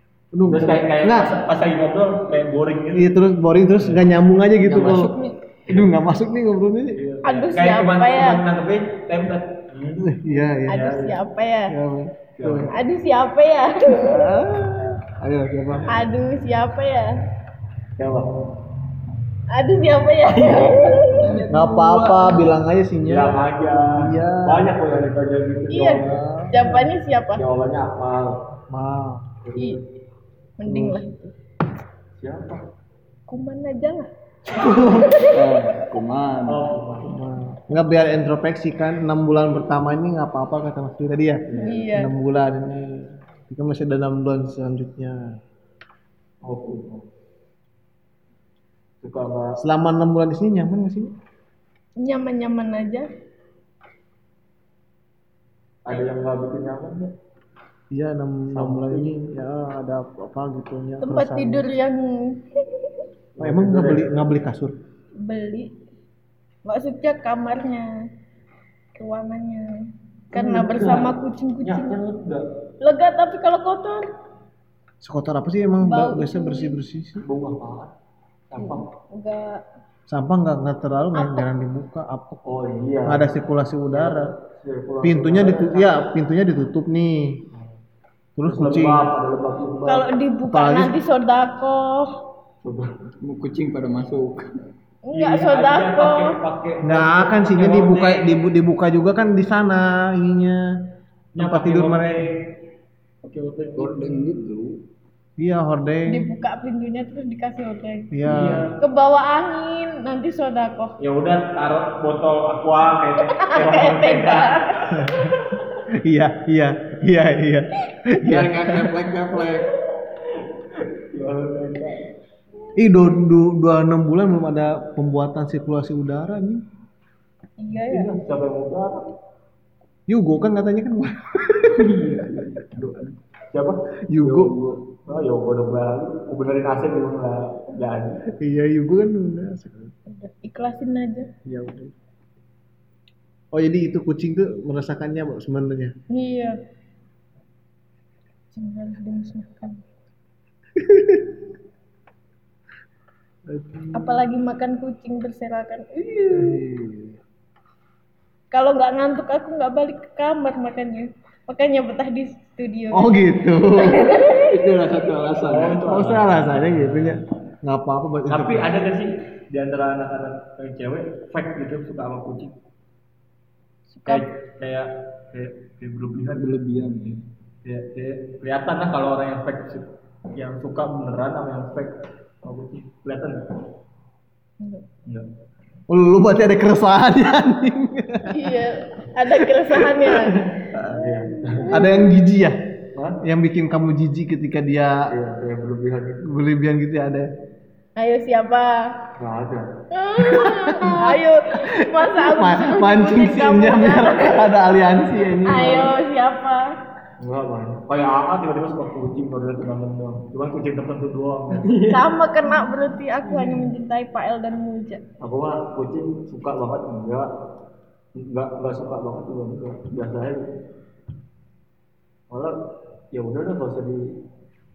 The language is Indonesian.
Aduh, Terus kayak, kayak nah pas, pas lagi ngobrol kayak boring gitu. iya terus boring terus nggak nyambung aja gitu Nggak kok masuk nih. aduh nggak masuk nih ngobrolnya Aduh, Iya. siapa kayak cuman, ya? Cuman nangkepin template. Hmm. iya iya Aduh siapa ya? Ya, tuh. Aduh siapa ya? ayo siapa Aduh siapa ya? Siapa? Aduh siapa ya? nggak apa-apa bilang aja sih Ya Nya. aja. Iya. Banyak kok yang ditanya gitu. Iya, jawabannya siapa? Jawabannya- Jawabannya apa? Ma, Ih, mending lah itu. Siapa? Kuman aja lah. eh, kuman Oh, ma. nggak biar introspeksi kan enam bulan pertama ini nggak apa-apa kata Mas Dwi tadi ya Iya. enam bulan ini kita masih ada enam bulan selanjutnya oh, oh. Suka nggak selama enam bulan di sini nyaman nggak sih Nyaman-nyaman aja. ada yang nggak bikin nyaman nggak? Iya enam enam bulan ini ya ada apa gitu ya. Tempat keresahan. tidur Iya. yang Oh, emang nggak beli nggak beli kasur? beli. Maksudnya kamarnya, ruangannya. Karena bersama kucing-kucing. Nyaman nggak? Lega tapi kalau kotor Sekotor apa sih emang Bau ba- biasanya bersih bersih sih? Bau apaan? Sampah. enggak Sampah nggak nggak terlalu nggak jarang dibuka apa? Oh iya. Nggak ada sirkulasi udara. Sirkulasi Pintunya udara. ditutup ya pintunya ditutup nih. Terus kucing. Lembab, ada lembab-lembab. kalau dibuka Apalagi- nanti sodako Coba. Mau kucing pada masuk. enggak Ini sodako aja pakai- pakai- Nggak kan sih pakai dibuka loteng. dibu- dibuka juga kan di sana ininya tempat Pakai tidur loteng. mereka. Pakai loteng. Gorden gitu. Iya hordeng. dibuka pintunya terus dikasih odeng Iya. ke bawah angin nanti sodako Ya udah taruh botol aqua kayak gitu. kayak kayak botol TK tenda. Iya iya iya iya. Biar nggak keplek-keplek. Ya gitu. Ih, dua, dua, dua enam bulan belum ada pembuatan sirkulasi udara nih. iya ya Siapa yang mau berapa? Yugo kan katanya kan. Siapa? Yugo. Oh ya gua udah balik. Gua benerin AC dulu nggak jadi. Iya, Yugo kan udah. Udah, ikhlasin aja Ya udah. Oh, jadi itu kucing tuh merasakannya Pak, sebenarnya. iya Kucing harus dimusnahkan apalagi makan kucing berserakan Iya. kalau nggak ngantuk aku nggak balik ke kamar makanya makanya betah di studio Oh, gitu. Itu salah satu alasan. Oh, salah saya gitu ya. Nggak apa-apa buat Tapi ada gak sih di antara anak-anak yang cewek fake gitu suka sama kucing? suka Kayak kayak kayak, kayak berlebihan Berlebihan. ya. kayak, kayak kelihatan lah kalau orang yang fake sih. yang suka beneran sama yang fake sama kucing kelihatan nggak? eh. Enggak. Oh, lu berarti ada keresahan ya anjing. iya ada keresahannya Iya. Ada yang jijik ya? Hah? Yang bikin kamu jijik ketika dia Iya, kayak berlebihan gitu. berlebihan gitu ya ada. ayo siapa Enggak ada. Ah, ayo masa aku Ma- disuruh mancing ya. nyebut kamu scene-nya biar kan? ada aliansi ya, ini. ayo siapa Enggak, Bang. Kayak AA tiba-tiba suka kucing baru lihat teman doang. Cuman kucing tertentu doang. sama kena berarti aku hanya mencintai Pak El dan Muja Aku mah kucing suka banget enggak. Enggak enggak suka banget juga enggak. Biasa aja. Malah ya udah udah enggak usah di